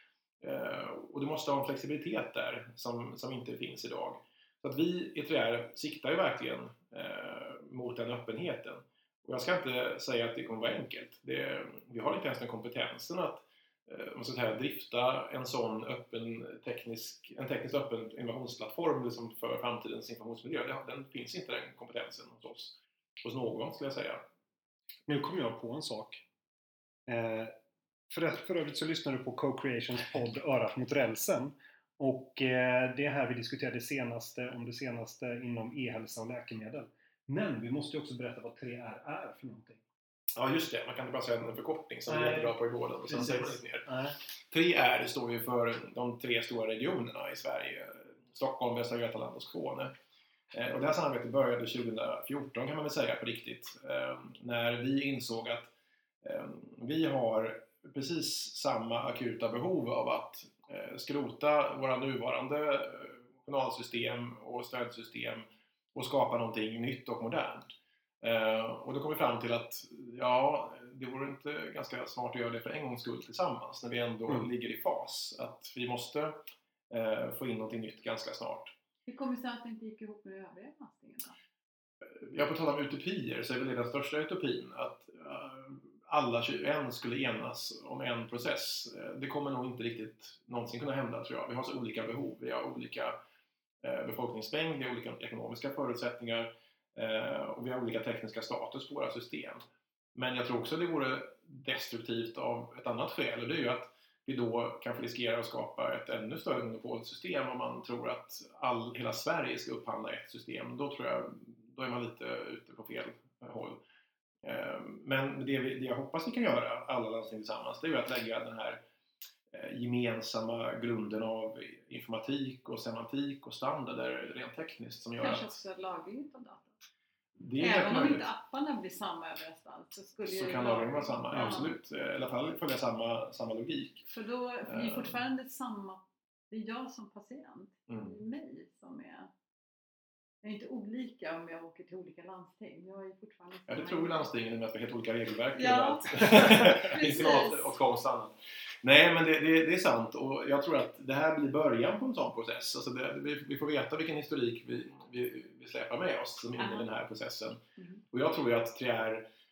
Eh, och du måste ha en flexibilitet där som, som inte finns idag. Så att vi i 3R siktar ju verkligen eh, mot den öppenheten. Och jag ska inte säga att det kommer vara enkelt. Det, vi har inte ens den kompetensen att Eh, vad ska säga, drifta en sån öppen teknisk, en tekniskt öppen innovationsplattform liksom för framtidens informationsmiljö. Den finns inte den kompetensen hos oss, hos någon skulle jag säga. Nu kom jag på en sak. Eh, för, för övrigt så lyssnar du på Co-Creations podd Örat mot rälsen. Och eh, det är här vi diskuterar det senaste om det senaste inom e-hälsa och läkemedel. Men vi måste ju också berätta vad 3R är för någonting. Ja, just det. Man kan inte bara säga en förkortning som vi är Nej. jättebra på i vården och sen säger man inte mer. Nej. 3R står ju för de tre stora regionerna i Sverige. Stockholm, Västra Götaland och Skåne. Eh, Och det här samarbetet började 2014 kan man väl säga på riktigt. eh, När vi insåg att eh, vi har precis samma akuta behov av att eh, skrota våra nuvarande eh, journalsystem och stödsystem och skapa någonting nytt och modernt. Eh, Och då kom vi fram till att ja, det vore inte ganska smart att göra det för en gångs skull tillsammans när vi ändå Mm. ligger i fas. Att vi måste eh, få in någonting nytt ganska snart. Hur kommer det sig att det inte gick ihop med de övriga landstingen då? Jag på tal om utopier så är väl det den största utopin att eh, alla 21 skulle enas om en process. Det kommer nog inte riktigt någonsin kunna hända tror jag. Vi har så olika behov, vi har olika befolkningsmängd, vi har olika ekonomiska förutsättningar och vi har olika tekniska status på våra system. Men jag tror också det vore destruktivt av ett annat skäl och det är ju att vi då kanske riskerar att skapa ett ännu större monopolsystem om man tror att all, hela Sverige ska upphandla ett system. Då tror jag då är man lite ute på fel håll. Eh, Men det, vi, det jag hoppas vi kan göra, alla landsting tillsammans, det är ju att lägga den här eh, gemensamma grunden av informatik och semantik och standarder rent tekniskt som gör Kanske att också lagring av data. Även om inte apparna blir samma överallt så skulle Så kan lagringen vara samma, Ja. absolut. Eh, I alla fall följa samma, samma logik. För då är Eh. fortfarande samma, det är jag som patient, Mm. det är mig som är jag är inte olika om jag åker till olika landsting. Jag är fortfarande Ja, det tror ju landstingen i och med att vi har helt olika regelverk. Ja, och annat. Nej, men det, det, det är sant och jag tror att det här blir början på en sån process. Alltså det, vi, vi får veta vilken historik vi, vi, vi släpar med oss som är inne i den här processen. Mhm. Och jag tror ju att Trier